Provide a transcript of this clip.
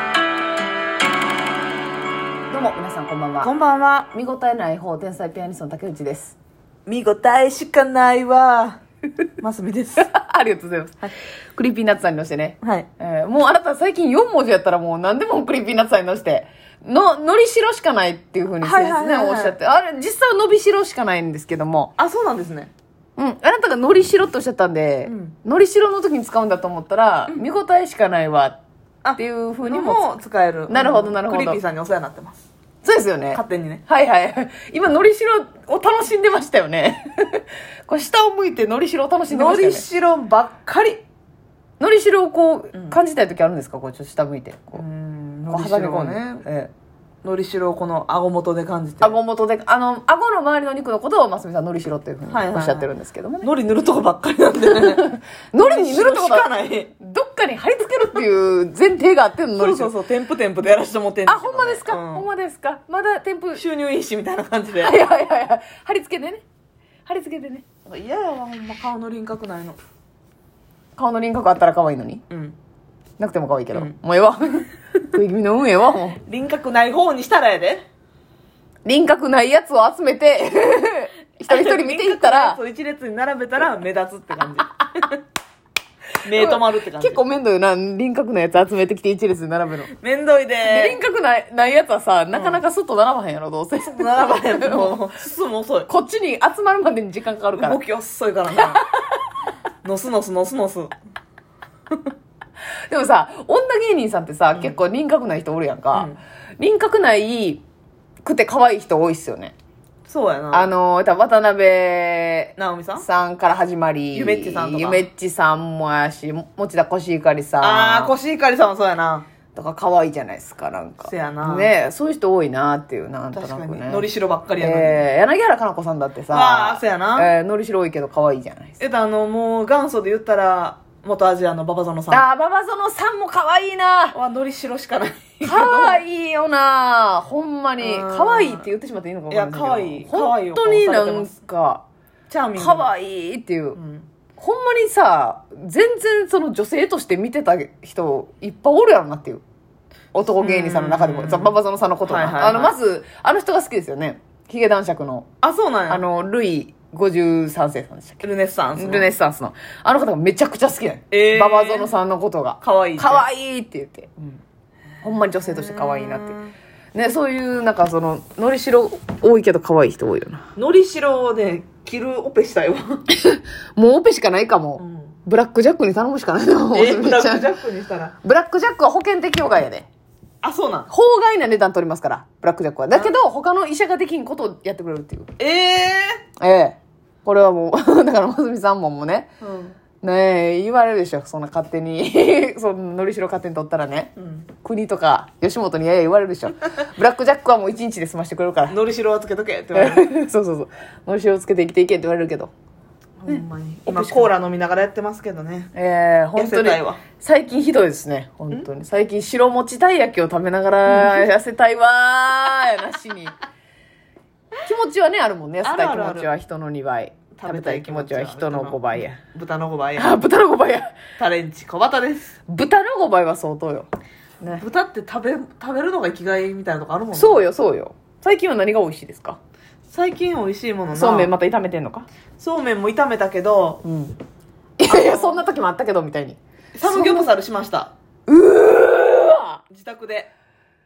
どうも皆さんこんばんこはんばんは。見応えない方天才ピアニストの竹内です見応えしかないわ。マスミで す。ありがとうございます、クリーピーナッツさんに乗してね、はい。えーもうあなた最近4文字やったらもう何でもクリーピーナッツさんに乗してののりしろしかないっていうふうに先生ね、はいはいはいはおいっしゃってあれ実際は伸びしろしかないんですけどもあ、そうなんですね。うん、あなたがのりしろっておっしゃったんで、うんのりしろの時に使うんだと思ったら、見応えしかないわあっていうふうににもも使える。なるほどなるほどクリーピーさんにお世話になってます。そうですよね勝手にね。はいはい。今、のりしろを楽しんでましたよね。 こう下を向いてのりしろを楽しんでまのしたよりね。しろばっかり。のりしろをこううん感じたい時あるんですかこうちょっと下向いて。こううん、このうりし挟みろ込をんで。ね。ええのりしろをこの顎元で感じて。顎元で、あの、顎の周りの肉のことを、ますみさん、のりしろっていうふうにはいはいおはいっしゃってるんですけどもね。のり塗るとこばっかりなんで ね。のりに塗るってことしかは、 ない。どっかに貼り付けるっていう前提があっての、のそりうしそろう。そう、添付添付でやらせてもらってんねんあ、けどほねんまですか、うんほんまですかまだ添付。は収入印紙みたいな感じで。いはいはいはい。貼り付けてね。貼り付けてね。嫌やわ、ほんま顔の輪郭ないの。顔の輪郭あったら可愛いのに。うん。なくても可愛いけど。うんもうええわ。食い気味の運ええわ、もう。輪郭ない方にしたらやで。輪郭ないやつを集めて 一人一人見ていった らそう一列に並べたら目立つって感 じ目止まるって感じ結構面倒よな輪郭のやつ集めてきて一列に並ぶの、面倒いでで輪郭ないないやつはさなかなか外並ばへんやろどうせー並ばへんもう進む遅い こっちに集まるまでに時間かかるから動き遅いからなのすのすのすのすでもさ女芸人さんってさ、結構輪郭ない人おるやんか、輪郭ないくて可愛い人多いっすよね、そうやあなの多分渡辺直美さんさんから始まりゆめっちさんとかゆめっちさんもやしも持田コシヒカリさんああコシヒカリさんはそうやなだから可愛いじゃないですかなんかせやなねそういう人多いなっていうなんと確なかくにねのりしろばっかりやなえー柳原加奈子さんだってわさあせやなえーのりしろ多いけど可愛いじゃないですかえっとあのもう元祖で言ったら元アジアのババゾノあさー馬場園さんも可愛いなんはのりしろしかない可愛いよなほんまにうん可愛いって言ってしまっていいのか分かんないけどいや可愛い可愛い本を当になんかチャーミングな可愛いっていう、うんほんまにさ全然その女性として見てた人いっぱいおるやろなっていう男芸人さんの中でもうんザババゾノさんのことな、はいはいはいあのまずあの人が好きですよねヒゲ男爵のあそうなんやあのルイ53世さんでしたっけルネッサンスのルネッサンスのあの方がめちゃくちゃ好きなの、えーババゾノさんのことがかわいい可い愛いって言って、うんほんまに女性として可愛いなってうんねそういうなんかそののりしろ多いけど可愛い人多いよなのりしろをね着るオペしたいわ、もうオペしかないかも、ブラックジャックに頼むしかないな、えブラックジックャックにしたらブラックジャックは保険適用外やであそうなん法外な値段取りますからブラックジャックはだけど他の医者ができんことをやってくれるっていうええええこれはもう だからますみさんももうねうんねえ言われるでしょそんな勝手に そののりしろ勝手に取ったらねうん国とか吉本にやや言われるでしょブラックジャックはもう一日で済ましてくれるからのりしろはつけとけって言われ るそうそうそうのりしろつけて生きていけって言われるけどほんまに今コーラ飲みながらやってますけどねええ本当痩せにたいわ最近ひどいですね本当に最近白餅たい焼きを食べながら痩せたいわーやなしに気持ちはねあるもんね痩せたいあ気るあるある持ちは人の2倍食べたい気持ちは人の5倍や豚の5倍やあ豚の5倍やタレンチ小畑です豚の5倍は相当よ、ね、豚って食べ食べるのが生きがいみたいなとこあるもんねそうよそうよ最近は何が美味しいですか最近美味しいものなそうめんまた炒めてんのかそうめんも炒めたけどうんいやいやそんな時もあったけどみたいにサムギョプサルしましたうわ自宅で